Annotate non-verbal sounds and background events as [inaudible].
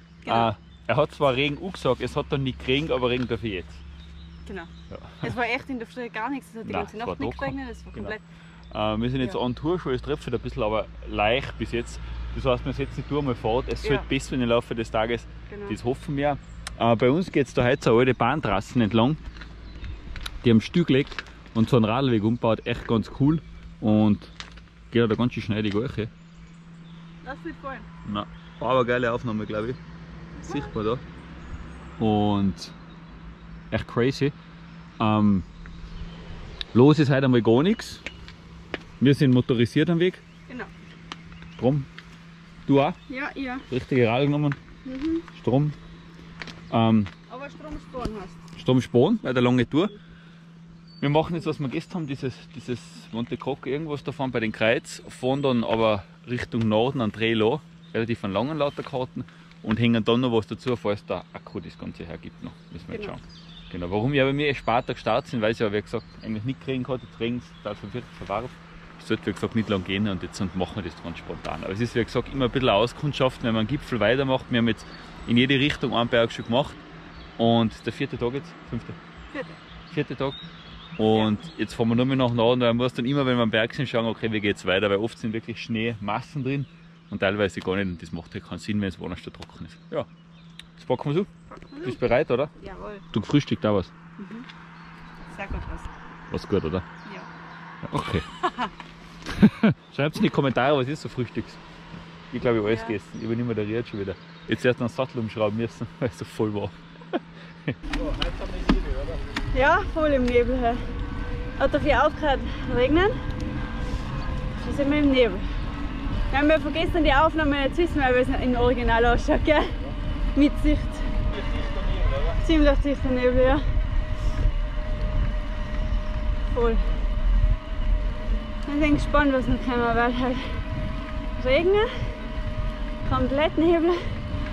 Genau. Äh, er hat zwar Regen gesagt, es hat dann nicht geregnet, aber Regen dafür jetzt. Genau. Ja. Es war echt in der Früh gar nichts. Es hat die Nein, ganze Nacht nicht geregnet. Es war Genau. komplett. Äh, wir sind jetzt Ja. on Tour schon, es trifft ein bisschen, aber leicht bis jetzt. Das heißt, wir setzen die Tour mal fort. Es Ja. wird besser im Laufe des Tages, Genau. das hoffen wir. Äh, bei uns geht es da heute so alte Bahntrassen entlang. Die haben Stück gelegt und so einen Radweg umgebaut, echt ganz cool. Und geht da ganz schön schnell die Gurche. Das wird fallen. Na, aber geile Aufnahme, glaube ich. Sichtbar da. Und echt crazy. Ähm, los ist heute einmal gar nichts. Wir sind motorisiert am Weg. Genau. Strom. Du auch? Ja, ja. Richtige Radl genommen. Mhm. Strom. Ähm, Aber Strom sparen hast. Strom sparen bei der langen Tour. Wir machen jetzt, was wir gestern haben, dieses, dieses Monte Croce irgendwas davon bei den Kreuz, fahren dann aber Richtung Norden an Trelo, relativ an langen lauter Karten und hängen dann noch was dazu, falls der Akku das Ganze hergibt noch. Müssen wir jetzt Genau. schauen. Genau, warum wir bei mir später gestartet sind, weil es ja, wie gesagt, eigentlich nicht kriegen hat, jetzt regnet es total verwirrt, verwarf. Es sollte, wie gesagt, nicht lang gehen und jetzt machen wir das ganz spontan. Aber es ist, wie gesagt, immer ein bisschen Auskundschaften, wenn man einen Gipfel weitermacht. Wir haben jetzt in jede Richtung einen Berg schon gemacht und der vierte Tag jetzt, fünfte, Vierte. vierte Tag. Und jetzt fahren wir nur mehr nach Norden, weil man muss dann immer, wenn wir am Berg sind, schauen, okay, wie geht's weiter, weil oft sind wirklich Schneemassen drin und teilweise gar nicht und das macht halt keinen Sinn, wenn es woanders schon trocken ist. Ja, jetzt packen wir so. Bist du bereit, oder? Jawohl. Du frühstückst auch was. Sehr gut was. Was gut, oder? Ja. Ja, Okay. [laughs] Schreibt in die Kommentare, was ist so Frühstücks. Ich glaube, ich habe alles Ja. gegessen. Ich bin nicht mehr der Ried schon wieder. Jetzt erst einen Sattel umschrauben müssen, [laughs] weil es so voll war. Ja, voll im Nebel. Hat dafür aufgehört regnen. Jetzt sind wir im Nebel. Wir haben ja vergessen die Aufnahme nicht zu wissen, weil es im Original ausschaut, gell? Mit Sicht. Ziemlich dichter Nebel, ja. Voll. Ich bin gespannt, was noch kommen weil halt regnen, komplett Nebel